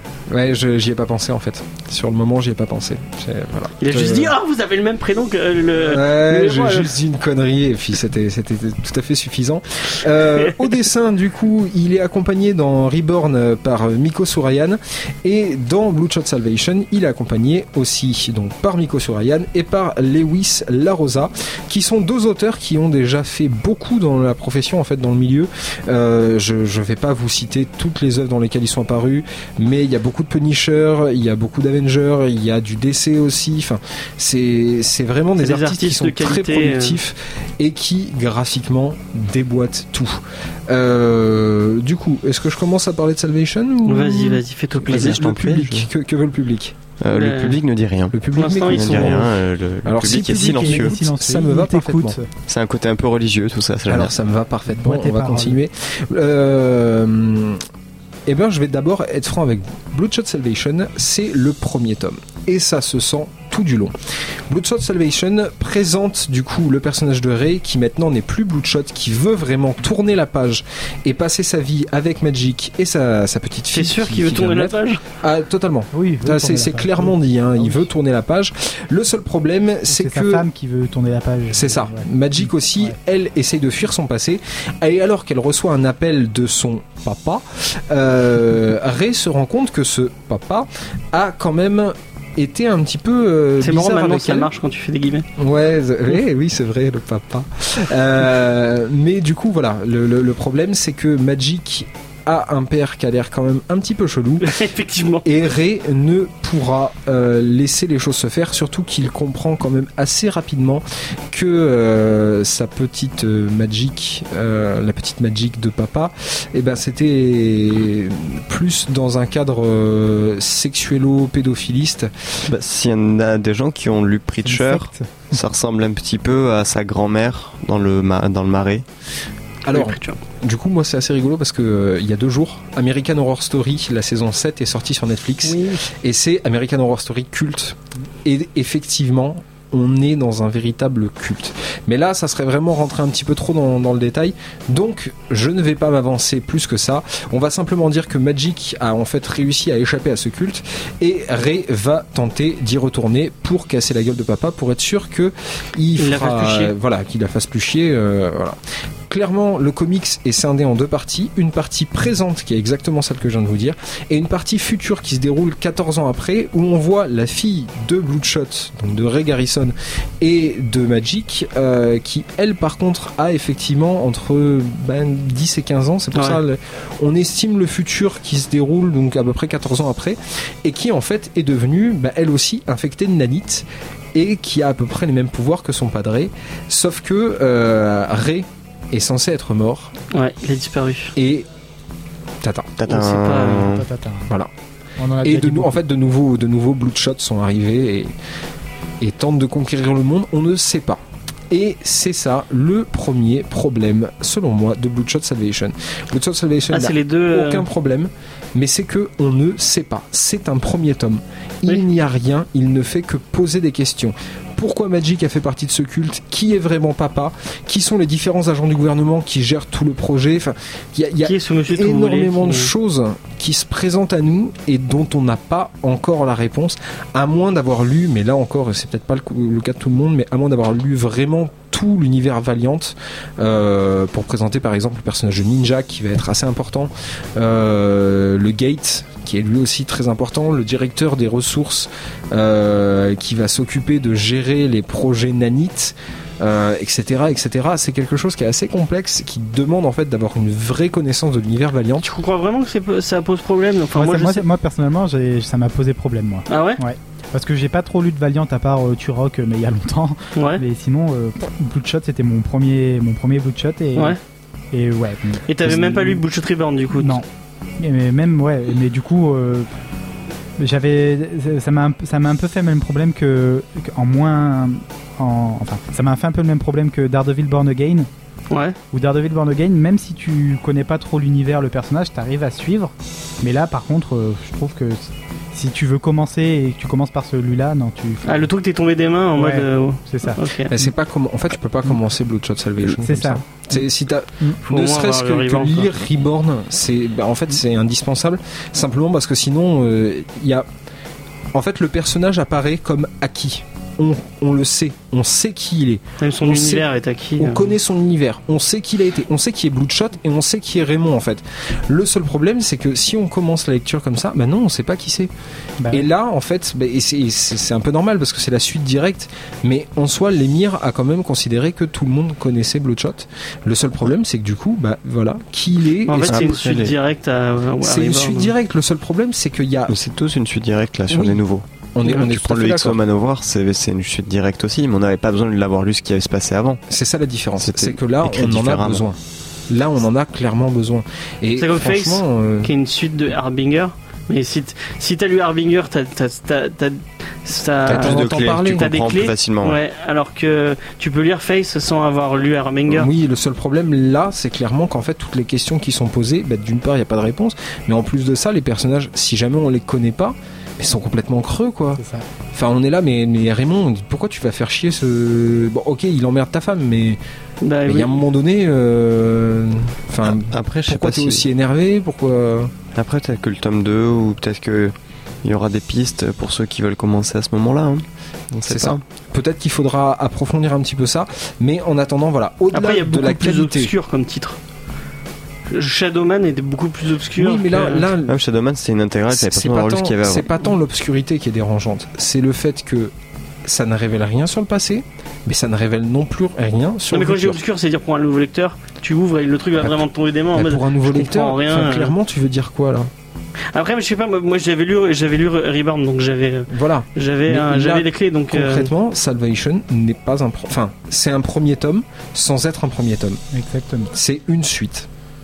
Ouais, je- j'y ai pas pensé en fait. Sur le moment, j'y ai pas pensé. J'ai- Voilà. Il a juste Euh, dit Ah, vous avez le même prénom que euh, le. Ouais, le j'ai héros, juste dit une connerie et puis c'était c'était tout à fait suffisant. Euh, au dessin, du coup, il est accompagné dans Reborn euh, par euh, Miko Surayan et dans Bloodshot Salvation, il est accompagné aussi donc par Miko Surayan et par Lewis Larosa, qui sont deux auteurs qui ont déjà fait beaucoup dans la profession en fait dans le milieu. Euh, je je vais pas vous citer toutes les œuvres dans lesquelles ils sont apparus, mais il y a beaucoup de Punisher, il y a beaucoup d'Avengers, il y a du DC aussi. Enfin, c'est c'est vraiment C'est des, artistes, qui sont de qualité, euh. très productifs et qui graphiquement déboîtent tout. Euh, du coup, est-ce que je commence à parler de Salvation ou... Vas-y, vas-y, fais-toi plaisir. je Le t'en prie, public, que, que veut le public Euh, Ouais. le public ne dit rien. Le public l'instant, m'écoute. ils Il sont- ne dit rien. euh, le le Alors, si public le est public est silencieux. ça me va il t'écoute. parfaitement. C'est un côté un peu religieux, tout ça. ça j'aime Alors ça me va parfaitement, Bois tes on va paroles. continuer. Euh, eh bien, je vais d'abord être franc avec vous. Bloodshot Salvation, c'est le premier tome. Et ça se sent tout du long. Bloodshot Salvation présente du coup le personnage de Ray qui maintenant n'est plus Bloodshot, qui veut vraiment tourner la page et passer sa vie avec Magic et sa, sa petite T'es fille. sûr qui- qu'il veut qui tourner vient la de page naître. Ah, totalement. Oui, Ça, C'est c'est clairement dit, hein. il veut tourner la page. Le seul problème, c'est Ah C'est sa que. femme qui veut tourner la page. C'est ça. Ouais. Magic aussi, Ouais. elle essaye de fuir son passé. Et alors qu'elle reçoit un appel de son papa, euh, Ray se rend compte que ce papa a quand même été un petit peu euh, C'est marrant bizarre maintenant avec ça elle. marche quand tu fais des guillemets. Ouais, z- oui, oui, c'est vrai, le papa. Euh, mais du coup, voilà, le, le- le problème, c'est que Magic a un père qui a l'air quand même un petit peu chelou. Effectivement. Et Ray ne pourra euh, laisser les choses se faire, surtout qu'il comprend quand même assez rapidement que euh, sa petite euh, Magic, euh, la petite Magic de papa, eh ben c'était plus dans un cadre euh, sexuelo-pédophiliste. Bah, S'il y en a des gens qui ont lu Preacher, Insecte. ça ressemble un petit peu à sa grand-mère dans le, ma- dans le marais. Alors, Oui, tu vois. du coup, moi c'est assez rigolo parce que euh, il y a deux jours, American Horror Story, la saison 7 est sortie sur Netflix. Et c'est American Horror Story culte. Et effectivement, on est dans un véritable culte. Mais là, ça serait vraiment rentrer un petit peu trop dans, dans le détail. Donc, je ne vais pas m'avancer plus que ça. On va simplement dire que Magic a en fait réussi à échapper à ce culte. Et Ray va tenter d'y retourner pour casser la gueule de papa, pour être sûr que il, Il la fera- euh, fasse plus chier. Voilà, qu'il la fasse plus chier. euh, voilà. Clairement, le comics est scindé en deux parties. Une partie présente, qui est exactement celle que je viens de vous dire et une partie future qui se déroule 14 ans après où on voit la fille de Bloodshot, donc de Ray Garrison et de Magic, euh, qui elle par contre a effectivement entre ben, 10 et 15 ans, c'est pour Ouais. ça le- on estime le futur qui se déroule donc à peu près 14 ans après et qui en fait est devenue ben, elle aussi infectée de nanite et qui a à peu près les mêmes pouvoirs que son padré, sauf que euh, Ray est censé être mort Ouais, il a disparu. et Tata. Tadam. On sait pas, euh, Tatata. Voilà. On Ah, en a Et de, déjà dit nou- en beaucoup. fait, de nouveaux, de nouveaux Bloodshot sont arrivés et, et tentent de conquérir le monde, on ne sait pas. Et c'est ça le premier problème, selon moi, de Bloodshot Salvation. Bloodshot Salvation Ah, n'a c'est les deux. euh, aucun problème, mais c'est que on ne sait pas. C'est un premier tome. Il Oui. n'y a rien, il ne fait que poser des questions. Pourquoi Magic a fait partie de ce culte Qui est vraiment papa Qui sont les différents agents du gouvernement qui gèrent tout le projet Enfin, il y a- il y a Qui est ce monsieur tout roulé, énormément de qui- choses qui se présentent à nous et dont on n'a pas encore la réponse, à moins d'avoir lu, mais là encore, c'est peut-être pas le, cou- le cas de tout le monde, mais à moins d'avoir lu vraiment tout l'univers Valiant euh, pour présenter par exemple le personnage de Ninja qui va être assez important, euh, le Gate qui est lui aussi très important, le directeur des ressources euh, qui va s'occuper de gérer les projets nanites, euh, etc., etc. C'est quelque chose qui est assez complexe, qui demande en fait d'avoir une vraie connaissance de l'univers Valiant. Tu crois vraiment que c'est- ça pose problème Enfin, Ouais, moi, ça- je moi, sais. moi, personnellement, j'ai- ça m'a posé problème moi. Ah ouais Parce que j'ai pas trop lu de Valiant à part euh, Turok, euh, mais il y a longtemps. Ouais. Mais sinon, euh, Bloodshot c'était mon premier, mon premier Bloodshot et Ouais. et ouais. bon. Et t'avais même pas lu Bullshit Reborn du coup Non. Et Mais même ouais, mais du coup, euh, j'avais, ça m'a, un peu- ça m'a un peu fait le même problème que, en moins, en- enfin, ça m'a fait un peu le même problème que Daredevil Born Again. Ouais. ou Daredevil Born Again, même si tu connais pas trop l'univers, le personnage, t'arrives à suivre. Mais là, par contre, euh, je trouve que si- si tu veux commencer et que tu commences par celui-là, non, tu. Ah, le truc t'es tombé des mains en Ouais. mode. euh, C'est ça. ok. Mais c'est pas comme, en fait, tu peux pas commencer Bloodshot Salvation. C'est comme ça. C'est si t'as Faut au ne moins serait-ce que, avoir le que Reborn, quoi. lire Reborn, c'est bah, en fait c'est indispensable simplement parce que sinon euh, il y a en fait le personnage apparaît comme acquis. On, on le sait, on sait qui il est, Même son On univers est acquis. on euh. connaît son univers, on sait qui il a été, on sait qui est Bloodshot et on sait qui est Raymond en fait. Le seul problème c'est que si on commence la lecture comme ça, bah non, on sait pas qui c'est. Bah, Et là, en fait, bah, et c'est- et c'est c'est un peu normal parce que c'est la suite directe, mais en soi, l'émir a quand même considéré que tout le monde connaissait Bloodshot. Le seul problème, c'est que du coup, bah voilà, qui il est. En et fait, c'est une après, suite les- directe à. hein. à C'est une Reborn. suite directe. Le seul problème, c'est qu'il y a. Ah, Mais c'est tous une suite directe là sur Oui. les nouveaux. On est, on est tu tout à prends fait le d'accord. XO Manovoir, c'est c'est une suite directe aussi, mais on n'avait pas besoin de l'avoir lu ce qui avait se passé avant. C'est ça la différence. C'était C'est que là, écrit on en a différemment. besoin. Là, on en a clairement besoin. Et C'est comme Face. franchement, euh, qui est une suite de Harbinger. Mais si, t- si t'as lu Harbinger, t'as t'as- t'as- t'as- T'as t'as- plus Ah, on de- entend parler. tu T'as des comprends clés. plus facilement. ouais. Ouais, alors que tu peux lire Face sans avoir lu Harbinger. Oui, le seul problème là, c'est clairement qu'en fait, toutes les questions qui sont posées, bah, d'une part, il n'y a pas de réponse, mais en plus de ça, les personnages, si jamais on les connaît pas, ils sont complètement creux, quoi. c'est ça. Enfin, on est là, mais, mais Raymond, on dit, pourquoi tu vas faire chier ce. Bon, ok, il emmerde ta femme, mais Bah mais il oui. y a un moment donné. euh, Enfin, Après, Ah, je sais pourquoi pas t'es si. aussi énervé Pourquoi. Après, peut-être que le tome 2 ou peut-être que il y aura des pistes pour ceux qui veulent commencer à ce moment-là. hein. On sait C'est pas. ça. Peut-être qu'il faudra approfondir un petit peu ça, mais en attendant, voilà, Après, il y a au-delà de beaucoup la plus qualité. obscur comme titre. Shadowman est beaucoup plus obscur. Oui, mais là, que- là, Même Shadowman, c'est une intégrale, t'avais pas c'est besoin pas, d'avoir lu ce tant, qu'il y avait avant. c'est pas tant l'obscurité qui est dérangeante, c'est le fait que ça ne révèle rien sur le passé, mais ça ne révèle non plus rien sur Non, mais le quand je dis futur. obscur, c'est dire pour un nouveau lecteur, tu ouvres et le truc va Bah, vraiment te tomber des mains en Bah, mode. pour un nouveau je lecteur, comprends rien, enfin, euh. clairement, tu veux dire quoi là Après, je sais pas, moi, moi, j'avais lu, j'avais lu Reborn, donc j'avais, Voilà, j'avais, Mais un- là, j'avais les clés, donc. euh, concrètement, Salvation n'est pas un, pro- enfin, c'est un premier tome sans être un premier tome. Exactement. c'est une suite.